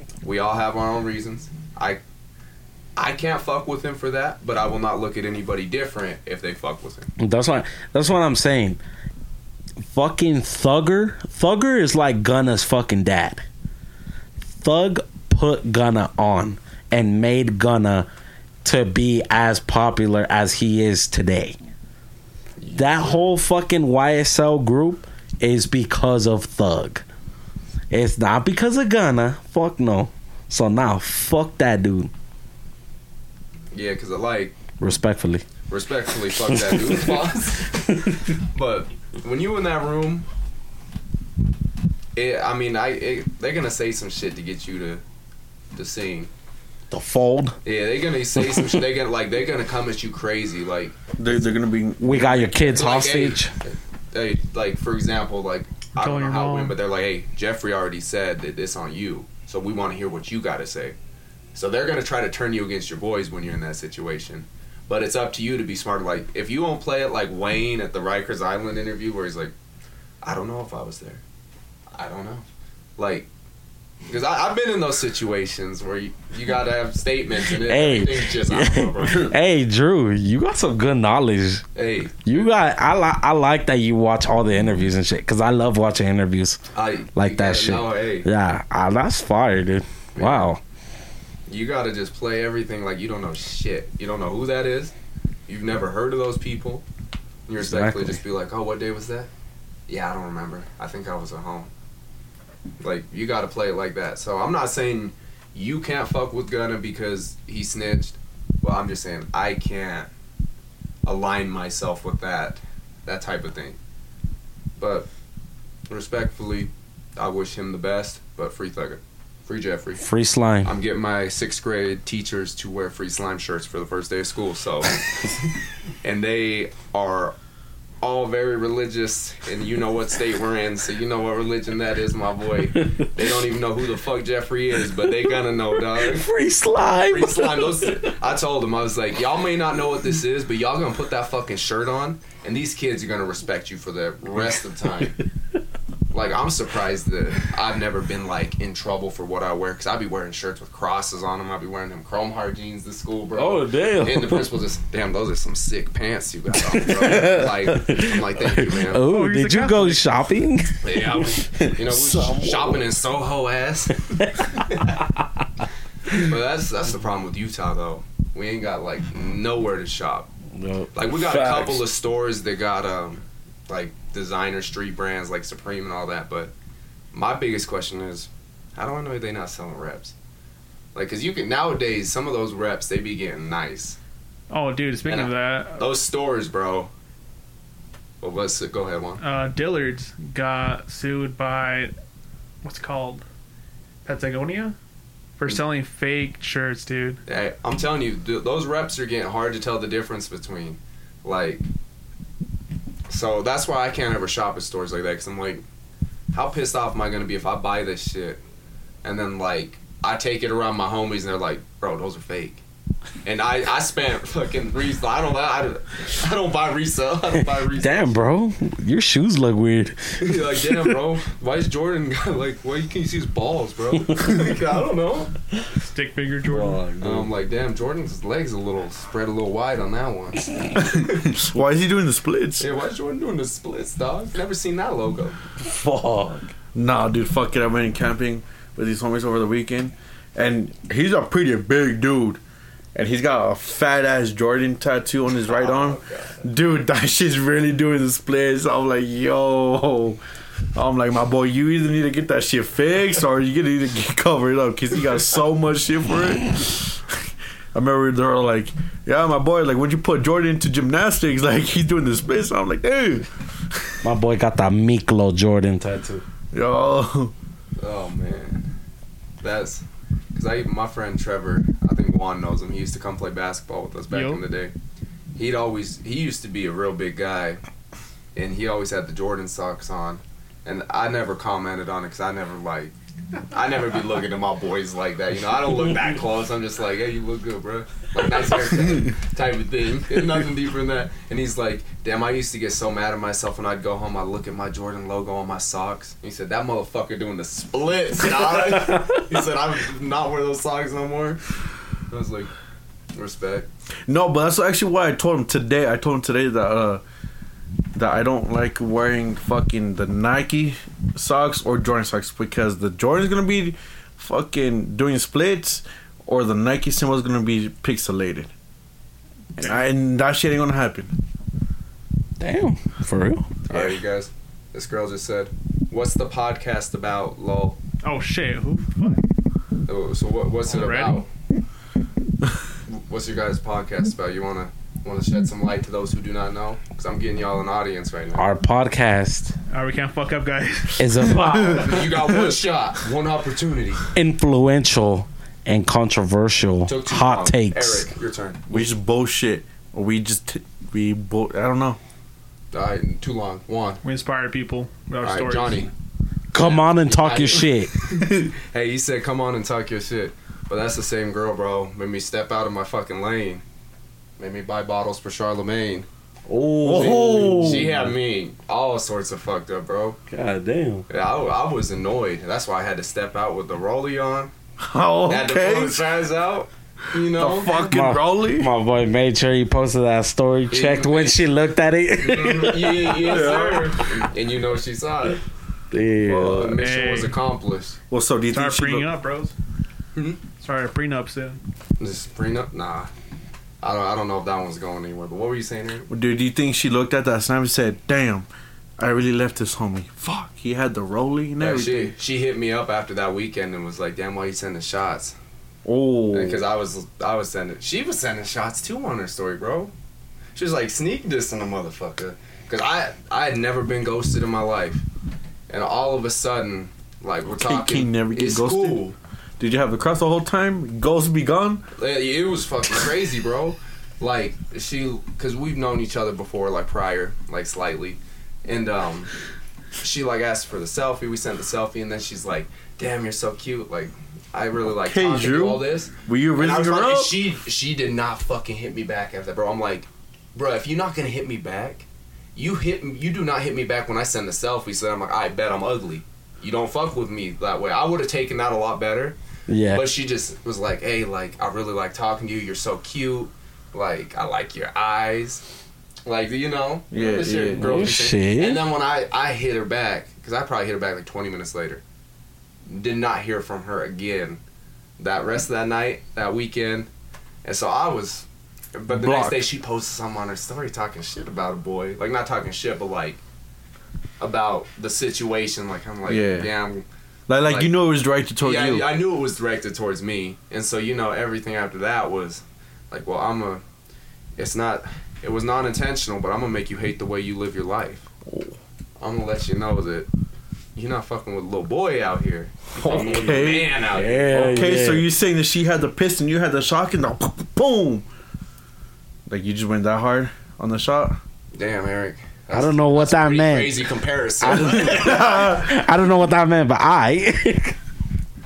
we all have our own reasons. I I can't fuck with him for that, but I will not look at anybody different if they fuck with him. That's what that's what I'm saying. Fucking Thugger. Thugger is like Gunna's fucking dad. Thug put Gunna on and made Gunna to be as popular as he is today. That whole fucking YSL group is because of Thug. It's not because of Gunna. Fuck no. So now fuck that dude. Yeah, because like Respectfully. respectfully fuck that dude's boss. But when you in that room, it, I mean, I it, they're gonna say some shit to get you to to sing. The fold. Yeah, they're gonna say some shit. They're gonna like they're gonna come at you crazy. Like They're, they're gonna be. We got your kids Like, hey, hostage. hey, like for example, like I Tell don't know your how it went, mom. but they're like, hey, Jeffrey already said that this on you, so we want to hear what you got to say. So they're gonna try to turn you against your boys when you're in that situation. But it's up to you to be smart. Like if you won't play it like Wayne at the Rikers Island interview, where he's like, I don't know if I was there. I don't know. Like. Because I, I've been in those situations where you, you gotta have statements and it, Hey. everything's just I don't know, bro. hey, Drew, you got some good knowledge. hey, You got I like I like that you watch all the interviews and shit because I love watching interviews. I Like you that gotta shit. know, hey, Yeah, ah, that's fire, dude. Wow. you gotta just play everything like you don't know shit. You don't know who that is. You've never heard of those people. You respectfully Exactly. just be like, oh, what day was that? Yeah, I don't remember. I think I was at home. Like, you gotta play it like that. So I'm not saying you can't fuck with Gunna because he snitched. Well, I'm just saying I can't align myself with that, that type of thing. But respectfully, I wish him the best. But free Thugger, free Jeffrey. Free slime. I'm getting my sixth grade teachers to wear free slime shirts for the first day of school. So, and they are all very religious, and you know what state we're in, so you know what religion that is, my boy. They don't even know who the fuck Jeffrey is, but they gonna know, dog. Free slime. Free slime. Those, I told them I was like, y'all may not know what this is, but y'all gonna put that fucking shirt on, and these kids are gonna respect you for the rest of time. Like I'm surprised that I've never been like in trouble for what I wear, cause I be wearing shirts with crosses on them. I be wearing them chrome hard jeans to school, bro. Oh damn. And the principal just, damn, those are some sick pants you got on, bro. like, I'm like, thank you, man. Oh, he's did a you go shopping? Yeah, I was, you know, we Somewhat. was shopping in Soho ass. but that's that's the problem with Utah though. We ain't got like nowhere to shop. No. Like we got Facts. a couple of stores that got um like designer street brands like Supreme and all that. But my biggest question is, how do I know they not selling reps? Like, cause you can nowadays some of those reps they be getting nice. Oh, dude. Speaking of that, Those stores, bro. Well, let's go ahead, Juan. uh, Dillard's got sued by what's it called Patagonia for Hmm. selling fake shirts, dude. Hey, I'm telling you, th- those reps are getting hard to tell the difference between, like. So that's why I can't ever shop at stores like that because I'm like, how pissed off am I gonna be if I buy this shit, and then like I take it around my homies and they're like, bro, those are fake. And I, I spent fucking resell. I don't I don't, I don't buy resell. I don't buy resell. Damn, bro, your shoes look weird. like damn, bro. Why is Jordan got, like? Why can you see his balls, bro? Like, I don't know. Stick figure Jordan. And I'm like, damn, Jordan's legs a little spread a little wide on that one. Why is he doing the splits? Yeah, why is Jordan doing the splits, dog? Never seen that logo. Fuck. Nah, dude, fuck it. I went camping with these homies over the weekend, and he's a pretty big dude, and he's got a fat ass Jordan tattoo on his right arm. Dude, that shit's really doing the splits. I'm like, yo, I'm like, my boy, you either need to get that shit fixed or you gonna need to get covered up because you got so much shit for it. I remember they were like, yeah, my boy, like when you put Jordan into gymnastics, like he's doing the spits. I'm like, dude, My boy got that Miklo Jordan tattoo. yo, Oh man, that's because I my friend Trevor. I think Juan knows him. He used to come play basketball with us back Yo. in the day. He'd always he used to be a real big guy, and he always had the Jordan socks on. And I never commented on it because I never like I never be looking at my boys like that. You know, I don't look that close. I'm just like, hey, you look good, bro. Like nice haircut type of thing. Nothing deeper than that. And he's like, damn, I used to get so mad at myself when I'd go home. I'd look at my Jordan logo on my socks. He said, that motherfucker doing the splits, dog. he said, I'm not wear those socks no more. I was like, respect. no, but that's actually why I told him today. I told him today that uh that I don't like wearing fucking the Nike socks or Jordan socks because the Jordan's gonna be fucking doing splits or the Nike symbol's gonna be pixelated. And, I, and that shit ain't gonna happen. Damn, for real. All right, you guys. This girl just said, what's the podcast about, lol? Oh shit! Who? uh, Oh, so what, what's it Already? about? what's your guys' podcast about? You wanna wanna shed some light to those who do not know? Because I'm getting y'all an audience right now. Our podcast All right, we can't fuck up, guys. is about you got one shot, one opportunity. influential and controversial Took too long. hot takes. Eric, your turn. We just bullshit. Or we just t- we bull. I don't know. All right, too long. Juan. We inspire people with our All right, stories. Johnny. Come on and talk your shit. Hey, he said, come on and talk your shit. But that's the same girl, bro. Made me step out of my fucking lane. Made me buy bottles for Charlemagne. Oh, She had me all sorts of fucked up, bro. god damn. Yeah, I, I was annoyed. That's why I had to step out with the rollie on. Had to pull oh, Okay. the signs out. You know? The fucking My- Rolly. My boy made sure he posted that story, checked when she looked at it. Mhm, yeah, yeah, sir. And you know she saw it. Damn. The mission was Hey. accomplished. Well, so do you Start think she bringing look- up, bros. Hmm? Sorry, prenup soon. This prenup? Nah. I don't, I don't know if that one's going anywhere, but what were you saying here? Dude, do you think she looked at that snap and said, "Damn, I really left this homie. Fuck, he had the Rolly and Yeah, everything." she, she hit me up after that weekend and was like, damn, why you sending shots? oh, Because I was I was sending she was sending shots too on her story, bro. She was like sneak dissing a motherfucker. Cause I I had never been ghosted in my life, and all of a sudden, like we're Can- can talking, you never get it's ghosted? cool. did you have the cross the whole time? Ghost be gone. It, it was fucking crazy, bro. Like she, cause we've known each other before, like prior, like slightly, and um, she like asked for the selfie. We sent the selfie, and then she's like, "Damn, you're so cute. Like, I really like Okay, talking Drew. to all this." Were you And I rizzing was her like, up? she she did not fucking hit me back after that, bro. I'm like, bro, if you're not gonna hit me back, you hit you do not hit me back when I send the selfie. So then I'm like, I bet I'm ugly. You don't fuck with me that way. I would have taken that a lot better. Yeah. But she just was like, hey, like I really like talking to you. You're so cute. Like I like your eyes. Like you know, Yeah, this shit yeah. girl Oh, be saying. shit. And then when I I hit her back, because I probably hit her back like 20 minutes later. Did not hear from her again. That rest of that night, that weekend, and so I was. But the next Blocked. day, she posted something on her story talking shit about a boy. Like not talking shit, but like about the situation. Like I'm like, Yeah. damn, like, like, like- you know, it was directed towards yeah, you. I, I knew it was directed towards me, and so you know everything after that was like, well, I'm a. It's not. It was non intentional, but I'm gonna make you hate the way you live your life. I'm gonna let you know that you're not fucking with a little boy out here. You're fucking with a Okay. man out here. Yeah, okay, yeah. so you saying that she had the piss and you had the shock and the boom? Like you just went that hard on the shot? Damn, Eric. I don't know what that Pretty meant. Crazy comparison. I don't know what that meant, but I.